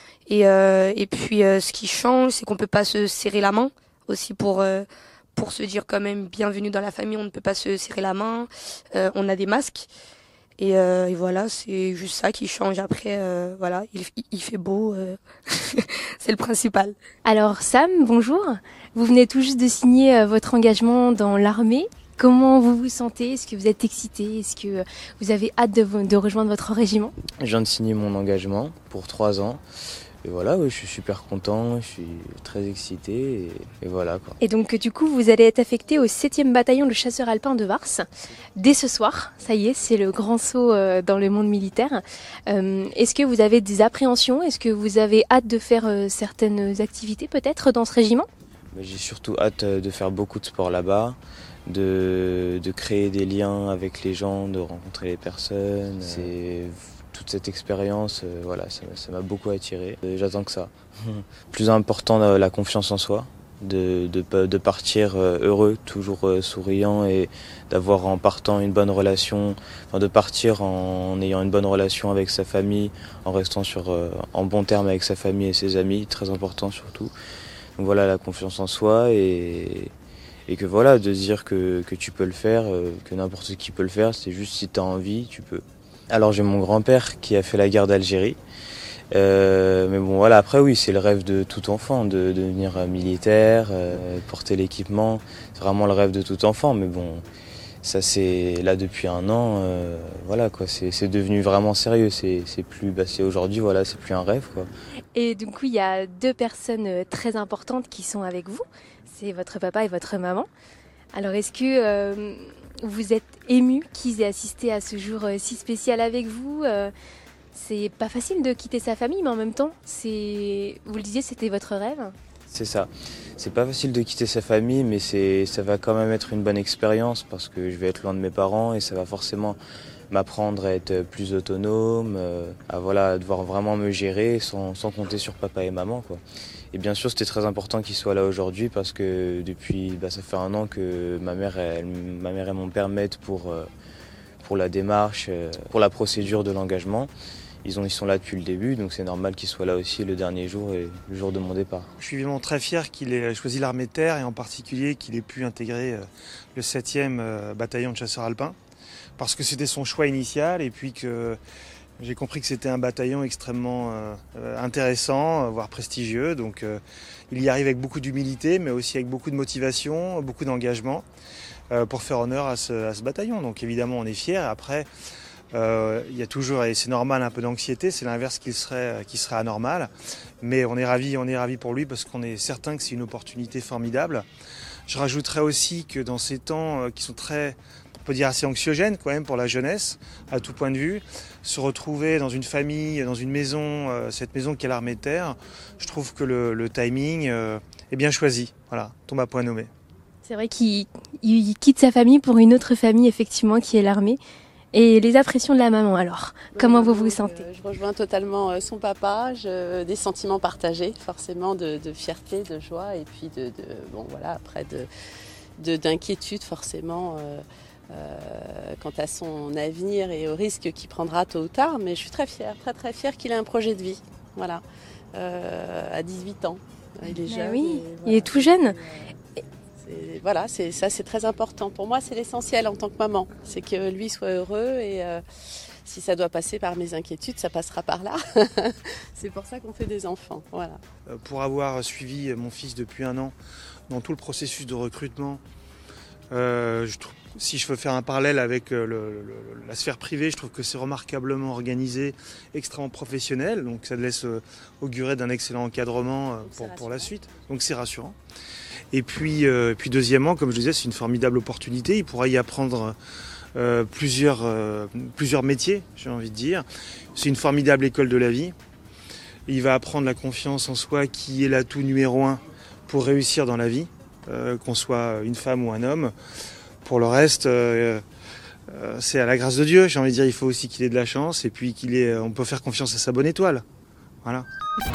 Et, euh, et puis, euh, ce qui change, c'est qu'on peut pas se serrer la main aussi pour euh, pour se dire quand même bienvenue dans la famille. On ne peut pas se serrer la main. Euh, on a des masques. Et, euh, et voilà, c'est juste ça qui change. Après, euh, voilà, il, il fait beau. euh, c'est le principal. Alors Sam, bonjour. Vous venez tout juste de signer euh, votre engagement dans l'armée. Comment vous vous sentez? Est-ce que vous êtes excité? Est-ce que vous avez hâte de, de rejoindre votre régiment? Je viens de signer mon engagement pour trois ans. Et voilà, oui, je suis super content, je suis très excité et, voilà quoi. Et donc du coup, vous allez être affecté au 7e bataillon de chasseurs alpins de Vars dès ce soir. Ça y est, c'est le grand saut euh, dans le monde militaire. Euh, est-ce que vous avez des appréhensions? Est-ce que vous avez hâte de faire euh, certaines activités peut-être dans ce régiment? J'ai surtout hâte de faire beaucoup de sport là-bas. De, de, créer des liens avec les gens, de rencontrer les personnes. C'est cette expérience, euh, voilà, ça m'a beaucoup attiré. J'attends que ça. Plus important, la, confiance en soi, de, partir euh, heureux, toujours euh, souriant et d'avoir en partant une bonne relation, enfin de partir en ayant une bonne relation avec sa famille, en restant sur, en bon terme avec sa famille et ses amis, très important surtout. Donc voilà, la confiance en soi et, et que voilà, de dire que, que tu peux le faire, que n'importe qui peut le faire, c'est juste si tu as envie, tu peux. Alors j'ai mon grand-père qui a fait la guerre d'Algérie. Euh, mais bon voilà, après oui, c'est le rêve de tout enfant de, devenir militaire, euh, porter l'équipement. C'est vraiment le rêve de tout enfant. Mais bon, ça c'est là depuis un an. Euh, voilà quoi, c'est devenu vraiment sérieux. C'est plus, bah, c'est aujourd'hui voilà, c'est plus un rêve quoi. Et du coup, il y a deux personnes très importantes qui sont avec vous. C'est votre papa et votre maman. Alors est-ce que vous êtes ému qu'ils aient assisté à ce jour euh, si spécial avec vous. Euh, c'est pas facile de quitter sa famille, mais en même temps, c'est, vous le disiez, c'était votre rêve. C'est ça. C'est pas facile de quitter sa famille, mais c'est, ça va quand même être une bonne expérience parce que je vais être loin de mes parents et ça va forcément m'apprendre à être plus autonome, euh, à voilà, devoir vraiment me gérer sans, sans compter sur papa et maman. Quoi. Et bien sûr, c'était très important qu'il soit là aujourd'hui parce que depuis, bah, ça fait un an que ma mère, ma mère et mon père m'aident pour, euh, pour la démarche, euh, pour la procédure de l'engagement. Ils, ont, ils sont là depuis le début, donc c'est normal qu'ils soient là aussi le dernier jour et le jour de mon départ. Je suis vraiment très fier qu'il ait choisi l'armée de terre et en particulier qu'il ait pu intégrer euh, le 7e bataillon de chasseurs alpins parce que c'était son choix initial et puis que j'ai compris que c'était un bataillon extrêmement euh, intéressant, euh, voire prestigieux. Donc euh, il y arrive avec beaucoup d'humilité, mais aussi avec beaucoup de motivation, beaucoup d'engagement pour faire honneur à ce, bataillon. Donc évidemment, on est fiers. Après, il y a toujours, et c'est normal, un peu d'anxiété. C'est l'inverse qui serait, anormal. Mais on est on est ravis pour lui parce qu'on est certain que c'est une opportunité formidable. Je rajouterais aussi que dans ces temps qui sont très peut dire assez anxiogène quand même pour la jeunesse, à tout point de vue. Se retrouver dans une famille, dans une maison, euh, cette maison qui est l'armée de terre, je trouve que le, timing euh, est bien choisi. Voilà, tombe à point nommé. C'est vrai qu'il quitte sa famille pour une autre famille, effectivement, qui est l'armée. Et les impressions de la maman alors, comment vous vous sentez? Je rejoins totalement son papa, des sentiments partagés, forcément de, fierté, de joie, et puis de, bon voilà, après de d'inquiétude forcément. Euh, quant à son avenir et au risque qu'il prendra tôt ou tard, mais je suis très fière, très très fière qu'il ait un projet de vie. Voilà, euh, à 18 ans. Il est bah jeune. Oui, il est tout jeune. voilà, c'est ça, c'est très important. Pour moi, c'est l'essentiel en tant que maman, c'est que lui soit heureux et euh, si ça doit passer par mes inquiétudes, ça passera par là. c'est pour ça qu'on fait des enfants. Voilà. Pour avoir suivi mon fils depuis un an dans tout le processus de recrutement, je trouve si je veux faire un parallèle avec euh, la sphère privée, je trouve que c'est remarquablement organisé, extrêmement professionnel. Donc ça laisse euh, augurer d'un excellent encadrement euh, pour, la suite. Donc c'est rassurant. Et puis, puis deuxièmement, comme je disais, c'est une formidable opportunité. Il pourra y apprendre plusieurs, plusieurs métiers, j'ai envie de dire. C'est une formidable école de la vie. Il va apprendre la confiance en soi qui est l'atout numéro un pour réussir dans la vie, qu'on soit une femme ou un homme. Pour le reste, euh, euh, c'est à la grâce de Dieu. J'ai envie de dire, il faut aussi qu'il ait de la chance et puis qu'il ait, on peut faire confiance à sa bonne étoile. Voilà.